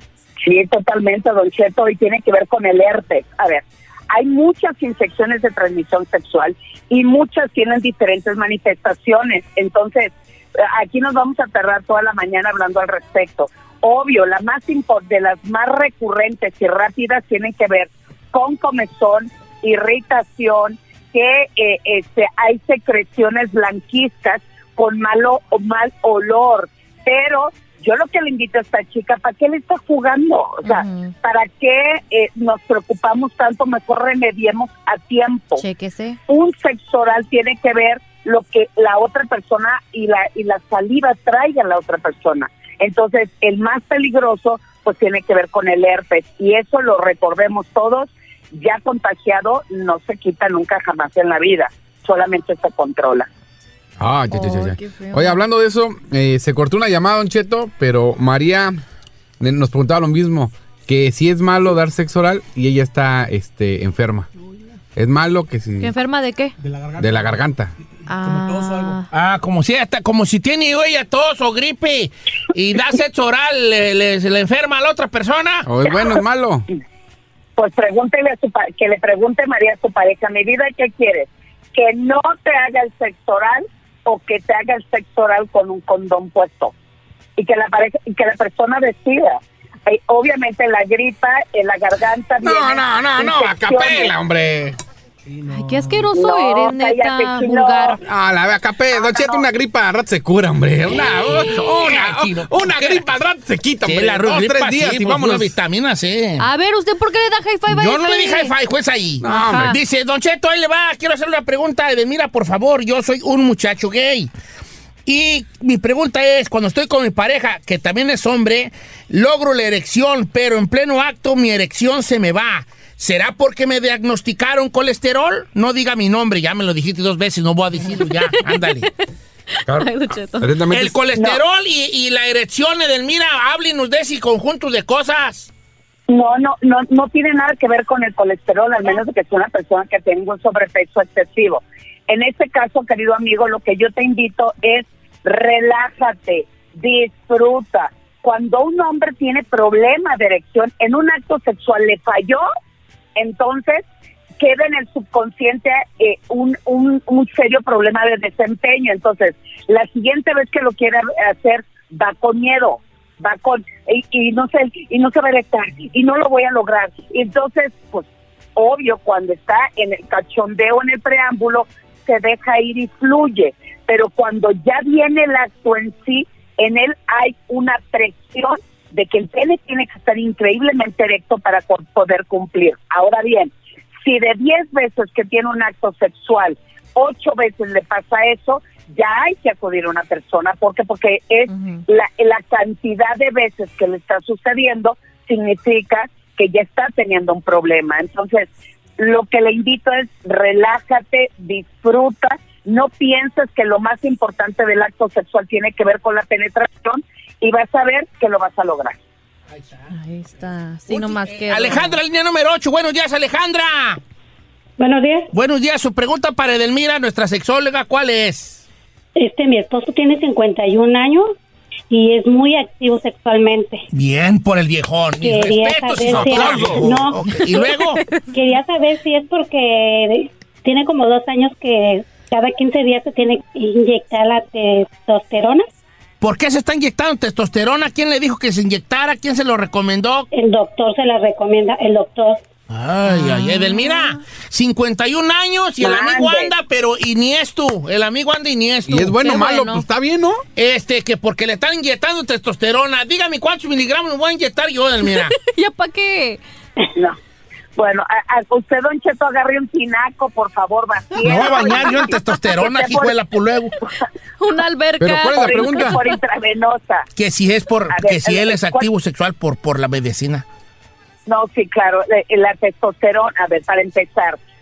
Sí, totalmente, Don Cheto, y tiene que ver con el herpes. A ver, hay muchas infecciones de transmisión sexual y muchas tienen diferentes manifestaciones. Entonces, aquí nos vamos a tardar toda la mañana hablando al respecto. Obvio, la más de las más recurrentes y rápidas tienen que ver con comezón, irritación, que eh, este, hay secreciones blanquistas con malo o mal olor, pero yo lo que le invito a esta chica, ¿para qué le está jugando? O sea, ¿para qué eh, nos preocupamos tanto? Mejor remediemos a tiempo. Chéquese. Un sexo oral tiene que ver lo que la otra persona y la, y la saliva traiga a la otra persona. Entonces, el más peligroso, pues tiene que ver con el herpes. Y eso lo recordemos todos, ya contagiado no se quita nunca jamás en la vida, solamente se controla. Ah, ya, ya, ya. Oye, hablando de eso, eh, se cortó una llamada, Don Cheto, pero María eh, nos preguntaba lo mismo, que si es malo dar sexo oral y ella está este, enferma. Es malo que si... ¿Qué enferma de qué? De la garganta. Ah, Ah, como si hasta, como si tiene ella tos o gripe y da sexo oral, le, le- se le enferma a la otra persona. ¿O es bueno, es malo? Pues pregúntele a su pa- que le pregunte María a su pareja, mi vida, ¿qué quieres? ¿Que no te haga el sexo oral o que te haga el sexo oral con un condón puesto? Y que la pareja, y que la persona decida. Obviamente la gripa en la garganta. No, viene no, no, no, a capela, hombre. Ay, qué asqueroso No, eres, neta, vulgar. Ah, la a capela, Don Cheto, una gripa al rato se cura, hombre. Una, una, una gripa al rato se quita, Sí, hombre. la Dos, gripa, tres días sí, y pues, vámonos. vitamina C. A ver, ¿usted por qué le da high five a Yo no este? le dije high five, juez ahí. No, hombre. Dice, Don Cheto, ahí le va, quiero hacer una pregunta. De, mira, por favor, yo soy un muchacho gay. Y mi pregunta es, cuando estoy con mi pareja, que también es hombre, logro la erección, pero en pleno acto mi erección se me va. ¿Será porque me diagnosticaron colesterol? No diga mi nombre, ya me lo dijiste dos veces, no voy a decirlo ya, ándale. Ay. El colesterol y, y la erección, Edelmira, háblenos de ese conjunto de cosas. No, no, no, no tiene nada que ver con el colesterol, al menos de que sea una persona que tenga un sobrepeso excesivo. En este caso, querido amigo, lo que yo te invito es relájate, disfruta. Cuando un hombre tiene problema de erección en un acto sexual le falló, entonces queda en el subconsciente eh, un, un, serio problema de desempeño. Entonces, la siguiente vez que lo quiera hacer, va con miedo, va con y, y no sé y no se va a erectar y no lo voy a lograr. Entonces, pues obvio cuando está en el cachondeo en el preámbulo se deja ir y fluye, pero cuando ya viene el acto en sí, en él hay una presión de que el pene tiene que estar increíblemente erecto para poder cumplir. Ahora bien, si de 10 veces que tiene un acto sexual, 8 veces le pasa eso, ya hay que acudir a una persona. ¿Por qué? Porque es la, la cantidad de veces que le está sucediendo significa que ya está teniendo un problema. Entonces, lo que le invito es relájate, disfruta, no pienses que lo más importante del acto sexual tiene que ver con la penetración y vas a ver que lo vas a lograr. Ahí está. Sí, nomás que. Alejandra, línea número 8. Buenos días, Alejandra. Buenos días. Buenos días. Su pregunta para Edelmira, nuestra sexóloga, ¿cuál es? Este, mi esposo tiene 51 años y es muy activo sexualmente. Bien, por el viejón. Mis Quería respetos y si-. No. Ok, Y luego, Quería saber si es porque tiene como dos años que cada 15 días se tiene que inyectar la testosterona. ¿Por qué se está inyectando testosterona? ¿Quién le dijo que se inyectara? ¿Quién se lo recomendó? El doctor se la recomienda, el doctor. Ay, ay, Edelmira, 51 años y el amigo anda, pero y ni es tú. El amigo anda y ni es tú. Y es bueno o malo, bueno. pues está bien, ¿no? Este, que porque le están inyectando testosterona. Dígame cuántos miligramos me voy a inyectar yo, Edelmira. ¿Ya para qué? No. Bueno, a, a- usted, Don Cheto, agarre un tinaco, por favor, vacíe. Me voy a bañar yo en testosterona, hijo de la luego. Una alberca. Pero ¿cuál es la Por, pregunta? por intravenosa. Que si es por, A ver, que si a él es ¿cuál- activo sexual por, por la medicina. No, sí, claro, la, la testosterona, a ver, para empezar,